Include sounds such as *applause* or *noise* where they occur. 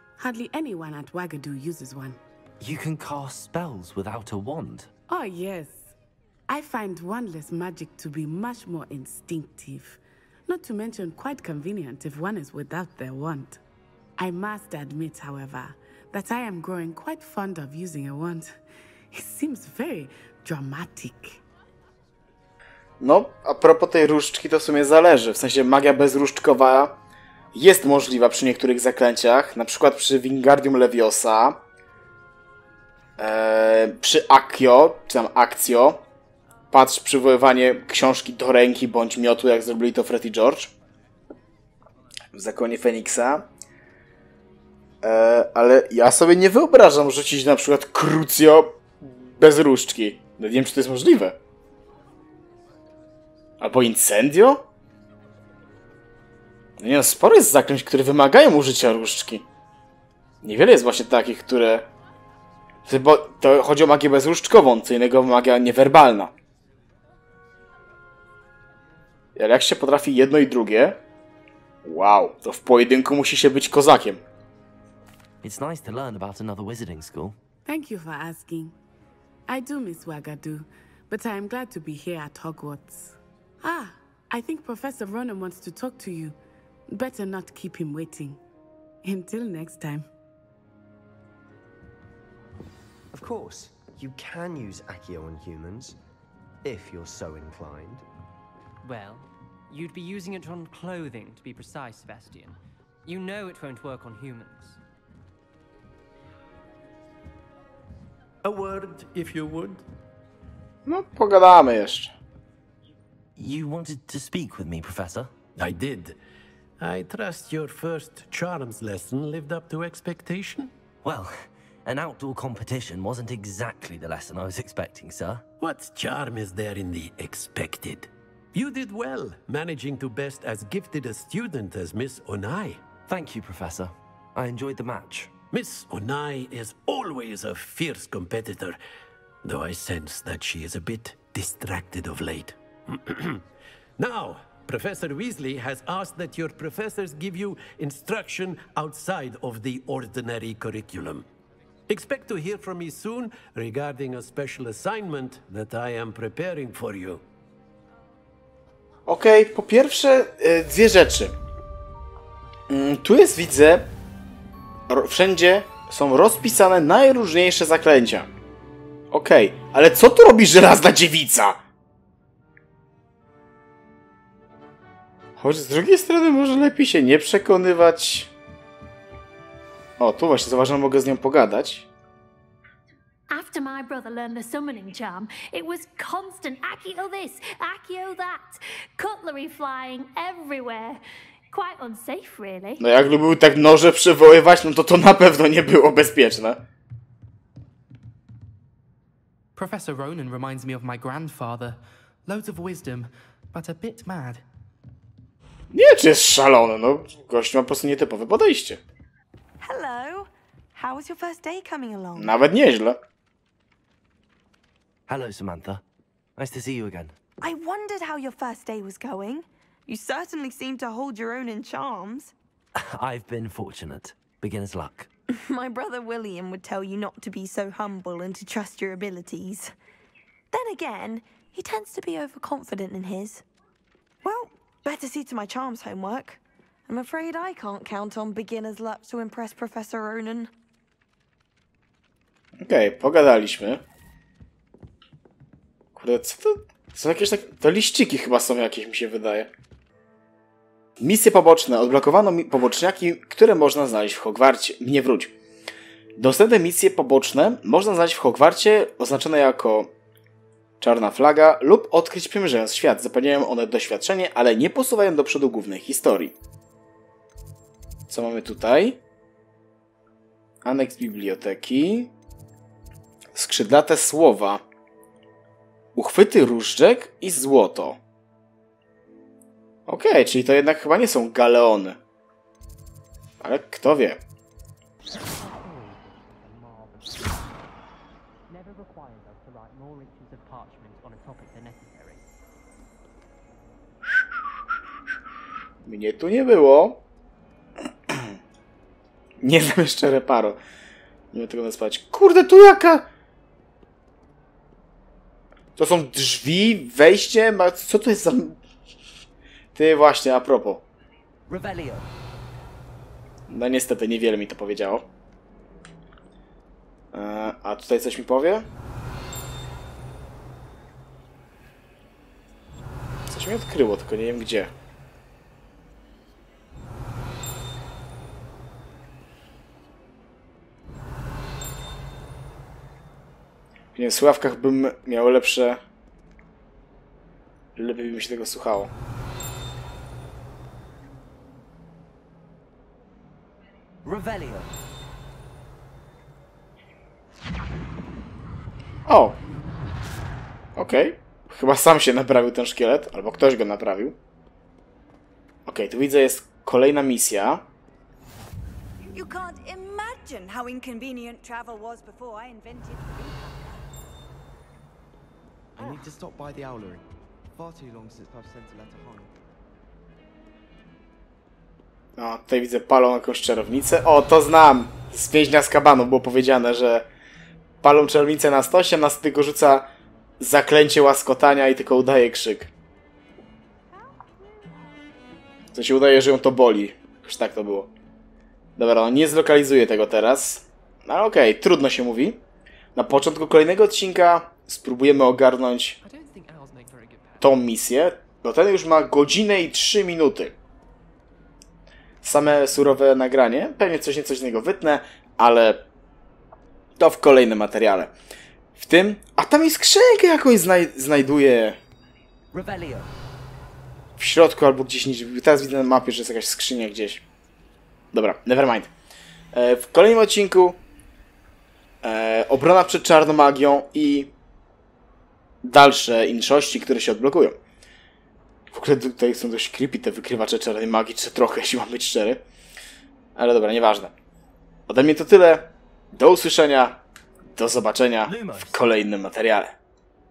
Hardly anyone at Wagadu uses one. You can cast spells without a wand. Oh, yes. I find wandless magic to be much more instinctive. Not to mention quite convenient if one is without their wand. I must admit, however, that I am growing quite fond of using a wand. It seems very dramatic. No, a propos tej różdżki, to w sumie zależy. W sensie magia bezróżdżkowa jest możliwa przy niektórych zaklęciach, na przykład przy Wingardium Leviosa, e, przy Accio, czy tam Accio. Patrz przywoływanie książki do ręki bądź miotu, jak zrobili to Fred i George w Zakonie Feniksa. E, ale ja sobie nie wyobrażam rzucić na przykład Crucio bez różdżki. No nie wiem, czy to jest możliwe. Albo Incendio? No nie no, sporo jest zaklęć, które wymagają użycia różdżki. Niewiele jest właśnie takich, które... Bo to chodzi o magię bezróżdżkową, co innego magia niewerbalna. Ale jak się potrafi jedno i drugie... Wow, to w pojedynku musi się być kozakiem. It's nice to learn about another wizarding school. Thank you for asking. I do miss Wagadu, but I am glad to be here at Hogwarts. Ah, I think Professor Ronan wants to talk to you. Better not keep him waiting. Until next time. Of course, you can use Accio on humans, if you're so inclined. Well, you'd be using it on clothing, to be precise, Sebastian. You know it won't work on humans. A word, if you would. No, pogadamy jeszcze. You wanted to speak with me, Professor? I did. I trust your first charms lesson lived up to expectation? Well, an outdoor competition wasn't exactly the lesson I was expecting, sir. What charm is there in the expected? You did well, managing to best as gifted a student as Miss Onai. Thank you, Professor. I enjoyed the match. Miss Onai is always a fierce competitor, though I sense that she is a bit distracted of late. *clears throat* now, Professor Weasley has asked that your professors give you instruction outside of the ordinary curriculum. Expect to hear from me soon regarding a special assignment that I am preparing for you. Okej, okay, po pierwsze dwie rzeczy. Mm, tu jest, widzę, wszędzie są rozpisane najróżniejsze zaklęcia. Okej, okay, ale co tu robi żelazna dziewica? Choć z drugiej strony może lepiej się nie przekonywać. O, tu właśnie zauważam, mogę z nią pogadać. After my brother learned the summoning charm, it was constant Accio this, Accio that, cutlery flying everywhere. Quite unsafe, really. No jak lubił tak noże przywoływać, no to to na pewno nie było bezpieczne. Professor Ronan reminds me of my grandfather. Loads of wisdom, but a bit mad. Nie, czy jest szalony, no. Gość ma po prostu nietypowe podejście. Hello. How was your first day coming along? Nawet nieźle. Hello, Samantha. Nice to see you again. I wondered how your first day was going. You certainly seem to hold your own in charms. *laughs* I've been fortunate. Beginner's luck. *laughs* My brother William would tell you not to be so humble and to trust your abilities. Then again, he tends to be overconfident in his. Well, better see to my charms homework. I'm afraid I can't count on beginner's luck to impress Professor Ronan. Okej, pogadaliśmy. Kurde, co to? Są jakieś tak... To liściki chyba są jakieś, mi się wydaje. Misje poboczne. Odblokowano mi poboczniaki, które można znaleźć w Hogwarcie. Nie wróć. Dostępne misje poboczne można znaleźć w Hogwarcie, oznaczone jako czarna flaga lub odkryć przemierzając świat. Zapewniają one doświadczenie, ale nie posuwają do przodu głównej historii. Co mamy tutaj? Aneks biblioteki. Skrzydlate słowa. Uchwyty różdżek i złoto. Okej, czyli to jednak chyba nie są galeony. Ale kto wie. Mnie tu nie było. *clears throat* nie znam jeszcze reparo. Nie wiem tego nazwać. Kurde, tu jaka... To są drzwi, wejście, ma... co to jest za... Ty właśnie, a propos. No niestety, niewiele mi to powiedziało. E, a tutaj coś mi powie? Coś mi odkryło, tylko nie wiem gdzie. Nie w słuchawkach bym miał lepsze... Lepiej by mi się tego słuchało. Revelio. O! Okej. Chyba sam się naprawił ten szkielet, albo ktoś go naprawił. Okej, tu widzę jest kolejna misja. You can't imagine how inconvenient travel was before I invented I need to stop by the Owlery. Far too long since I've sent a letter home. No, tutaj widzę palą jakąś czarownicę. O, to znam! Z więźnia z kabanu było powiedziane, że palą czarownicę na stosie, a nas tylko rzuca zaklęcie łaskotania i tylko udaje krzyk. Co się udaje, że ją to boli. Już tak to było. Dobra, no nie zlokalizuję tego teraz. No okej, trudno się mówi. Na początku kolejnego odcinka spróbujemy ogarnąć tą misję, bo ten już ma godzinę i 3 minuty. Same surowe nagranie, pewnie coś nieco z niego wytnę, ale to w kolejnym materiale. W tym, a tam jest skrzynkę jakąś znaj znajduję Revelio. w środku albo gdzieś niżej. Teraz widzę na mapie, że jest jakaś skrzynia gdzieś. Dobra, nevermind. E, w kolejnym odcinku e, obrona przed czarną magią i dalsze inszości, które się odblokują. W ogóle tutaj są dość creepy te wykrywacze czarnej magii, czy trochę, *laughs* jeśli mam być szczery. Ale dobra, nieważne. Ode mnie to tyle. Do usłyszenia. Do zobaczenia w kolejnym materiale.